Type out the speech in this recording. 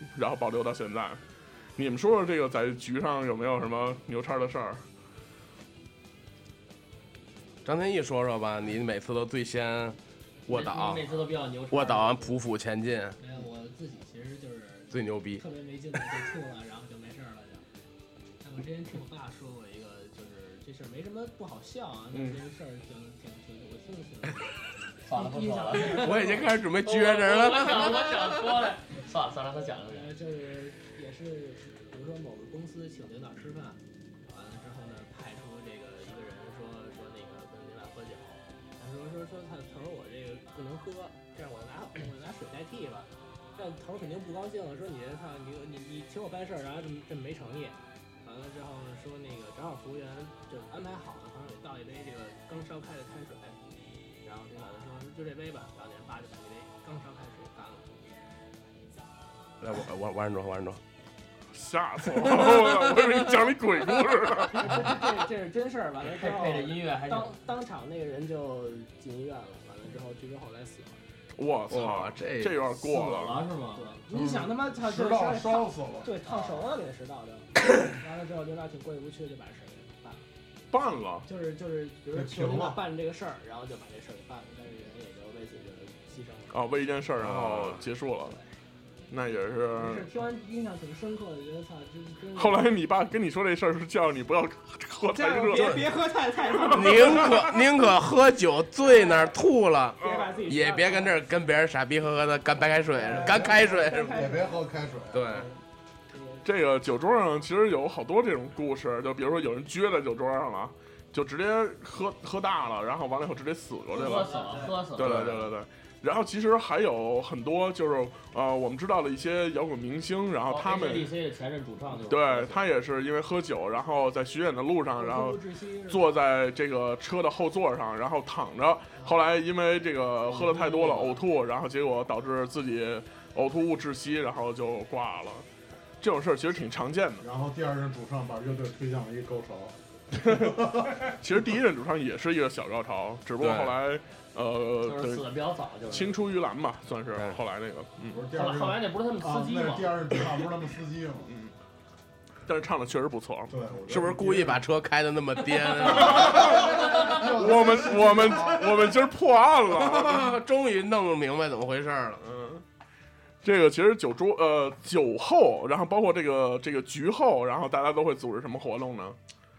然后保留到现在。你们说说这个在局上有没有什么牛叉的事儿？张天翼说说吧，你每次都最先卧你倒，每次都比较牛叉。卧倒完匍匐前进，没有，我自己其实就是最牛 逼。特别没劲的就吐了，然后就没事儿了就。但我之前听我爸说过一个，就是这事儿没什么不好笑啊，但嗯是这个事儿挺挺挺，我听着挺算了不印说象了，深刻我已经开始准备撅人了我。想我想说了，算了算了，他讲了呃，就是也是，比如说某个公司请领导吃饭，完了之后呢，派出这个一个人说说那个跟领导喝酒，他说说说他头儿我这个不能喝，这样我拿我拿水代替吧。这样头儿肯定不高兴了，说你这趟你你你请我办事儿，然后这么这么没诚意。完了之后说那个正好服务员就安排好了，朋友给倒一杯这个刚烧开的开水，然后领导就说就这杯吧，然后那人爸就把这杯刚烧开的水干了。来，我我我按住，我按住。吓死我了！我以为你讲你鬼故事呢。 这这是真事儿，完了之配配着后音乐还是当当场那个人就进医院了，完了之后据说后来死了。我操哇，，哦 这这有点死过了。了是吗？对，你想他妈嗯他石道烧死了，对烫手了给他食道就，完了之后领导挺过意不去，就把事儿给办了。办了，就是就是，比如说给求领停导了办这个事儿，然后就把这事儿给办了，但是人也就为此就牺牲了。啊，为一件事儿然后结束了，那也是。这事听完印象挺深刻的，觉得操，真真。呃后来你爸跟你说这事儿是叫你不要喝 这样太热，啊别别喝太太烫，宁可宁可喝酒醉那儿吐了，别把自己也别跟这儿跟别人傻逼呵呵的干白开水，干开水。也别喝开水。啊对，这个酒桌上其实有好多这种故事，就比如说有人撅在酒桌上了，就直接喝喝大了，然后完了以后直接死过去喝了。死了，喝死了。对对对对对。然后其实还有很多，就是呃，我们知道的一些摇滚明星，然哦后他们 D C 的前任主唱就是对他也是因为喝酒，然后在巡演的路上，然后窒息是吧坐在这个车的后座上，然后躺着。后来因为这个喝的太多了，呕吐，然后结果导致自己呕吐物窒息，然后就挂了。这种事儿其实挺常见的。然后第二任主唱把乐队推向了一个高潮，其实第一任主唱也是一个小高潮，只不过对后来呃就是死对的比较早，就是青出于蓝吧，算是对后来那个嗯。不是第后二来任后来那不是他们啊司，机那是吗？第二任主唱不是他们司机吗？但是唱的确嗯实不错。 对，我觉得是不是故意把车开的那么颠？啊我们我们我们今儿破案了。 终于弄明白怎么回事了。嗯，这个其实酒桌呃酒后，然后包括这个这个局后，然后大家都会组织什么活动呢？